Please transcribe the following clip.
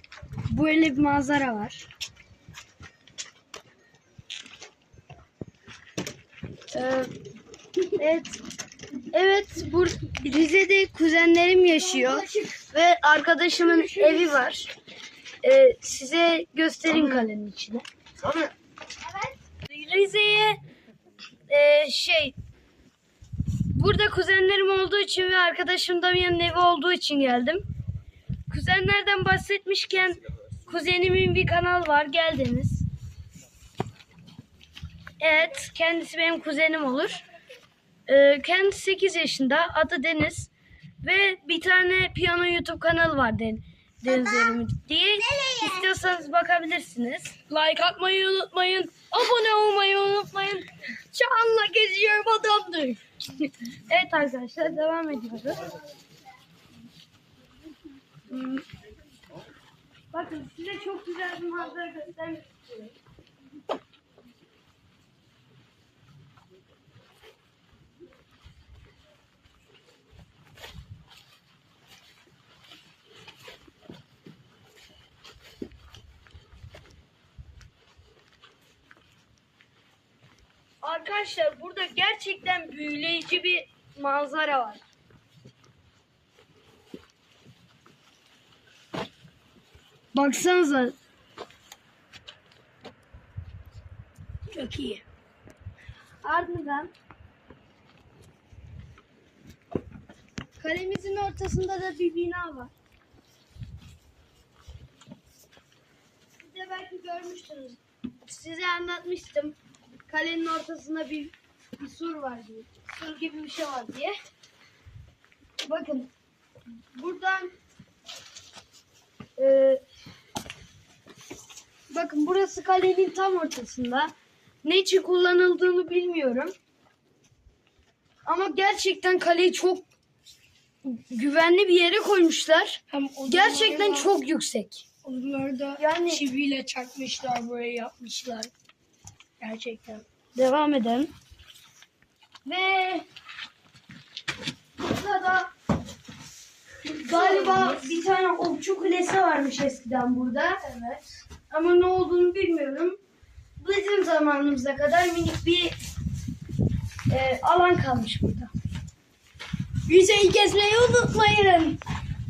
Böyle bir manzara var. Ee, evet, evet bu Rize'de kuzenlerim yaşıyor ve arkadaşımın evi var. Ee, size göstereyim kalenin içine. Rize'ye e, şey Burada kuzenlerim olduğu için ve arkadaşım Damian'ın evi olduğu için geldim. Kuzenlerden bahsetmişken kuzenimin bir kanal var. Geldiniz. Evet. Kendisi benim kuzenim olur. Ee, kendisi 8 yaşında. Adı Deniz. Ve bir tane piyano YouTube kanalı var Den Deniz Erimit diye. İstiyorsanız bakabilirsiniz. Like atmayı unutmayın. Abone olmayı unutmayın. Çağan'la geziyorum adamdır. evet arkadaşlar devam ediyoruz. Hmm. Bakın size çok güzel bir manzara göstermek istiyorum. Arkadaşlar burada gerçekten büyüleyici bir manzara var. Baksanıza. Çok iyi. Ardından kalemizin ortasında da bir bina var. Siz de belki görmüşsünüz. Size anlatmıştım. Kalenin ortasında bir, bir sur var diye. Sur gibi bir şey var diye. Bakın. Buradan e, bakın burası kalenin tam ortasında. Ne için kullanıldığını bilmiyorum. Ama gerçekten kaleyi çok güvenli bir yere koymuşlar. Hem Gerçekten çok yüksek. Odaları da Yani- çiviyle çakmışlar buraya yapmışlar. Gerçekten. Devam edelim. Ve burada da galiba bir tane okçu kulesi varmış eskiden burada. Evet. Ama ne olduğunu bilmiyorum. Bizim zamanımıza kadar minik bir e, alan kalmış burada. Rize'yi gezmeyi unutmayın.